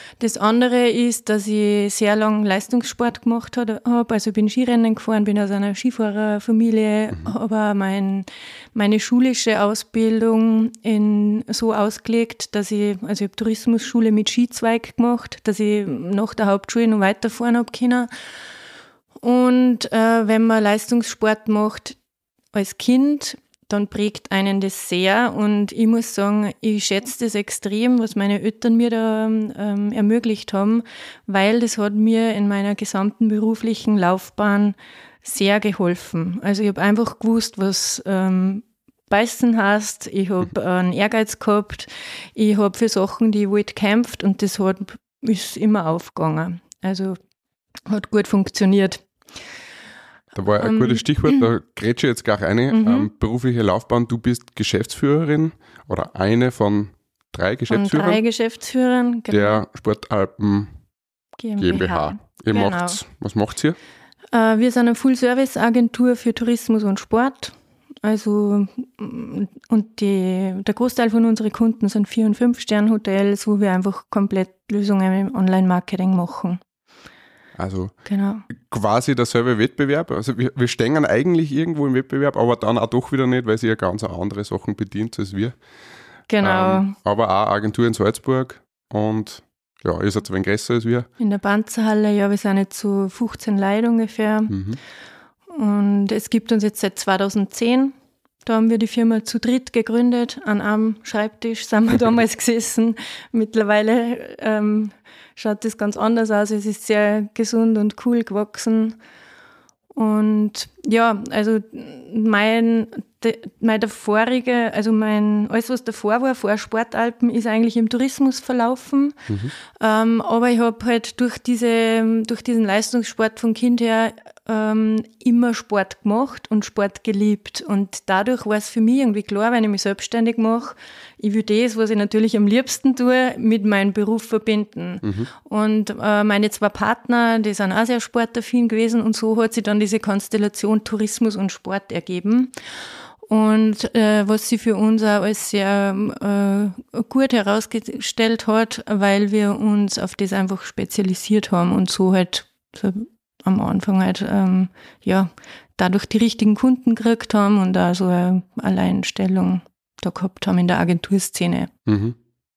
Das andere ist, dass ich sehr lang Leistungssport gemacht habe. Also ich bin Skirennen gefahren, bin aus einer Skifahrerfamilie, habe auch mein, meine schulische Ausbildung in, so ausgelegt, dass ich, also ich habe Tourismusschule mit Skizweig gemacht, dass ich nach der Hauptschule noch weiterfahren habe können. Und äh, wenn man Leistungssport macht als Kind, dann prägt einen das sehr. Und ich muss sagen, ich schätze das extrem, was meine Eltern mir da ähm, ermöglicht haben, weil das hat mir in meiner gesamten beruflichen Laufbahn sehr geholfen. Also ich habe einfach gewusst, was ähm, Beißen heißt, ich habe einen Ehrgeiz gehabt, ich habe für Sachen, die ich wollte, gekämpft und das hat, ist immer aufgegangen. Also hat gut funktioniert. Da war ein gutes Stichwort, da grätsche ich jetzt gleich eine. Ähm, berufliche Laufbahn, du bist Geschäftsführerin oder eine von drei Von Geschäftsführern drei Geschäftsführern, genau, der Sportalpen GmbH. Ihr Genau. macht's, was macht ihr? Äh, wir sind eine Full-Service-Agentur für Tourismus und Sport. Also, mm, und die, der Großteil von unseren Kunden sind Vier- und Fünf-Stern-Hotels, wo wir einfach komplett Lösungen im Online-Marketing machen. Also Genau. quasi derselbe Wettbewerb. Also wir, wir stehen eigentlich irgendwo im Wettbewerb, aber dann auch doch wieder nicht, weil sie ja ganz andere Sachen bedient als wir. Genau. Ähm, aber auch Agentur in Salzburg und ja, ihr seid ein wenig größer als wir. In der Panzerhalle, ja, wir sind jetzt so 15 Leute ungefähr. Mhm. Und es gibt uns jetzt seit 2010. Da haben wir die Firma zu dritt gegründet. An einem Schreibtisch sind wir damals gesessen. Mittlerweile ähm, schaut das ganz anders aus. Es ist sehr gesund und cool gewachsen. Und ja, also mein, de, mein davorige, also mein, alles was davor war, vor Sportalpen, ist eigentlich im Tourismus verlaufen. Ähm, aber ich habe halt durch, diese, durch diesen Leistungssport von Kind her ähm, immer Sport gemacht und Sport geliebt. Und dadurch war es für mich irgendwie klar, wenn ich mich selbstständig mache, ich will das, was ich natürlich am liebsten tue, mit meinem Beruf verbinden. Und äh, meine zwei Partner, die sind auch sehr sportaffin gewesen und so hat sich dann diese Konstellation Tourismus und Sport ergeben. Und äh, was sie für uns auch als sehr äh, gut herausgestellt hat, weil wir uns auf das einfach spezialisiert haben und so halt so am Anfang halt ähm, ja dadurch die richtigen Kunden gekriegt haben und da so eine Alleinstellung da gehabt haben in der Agenturszene. Mhm.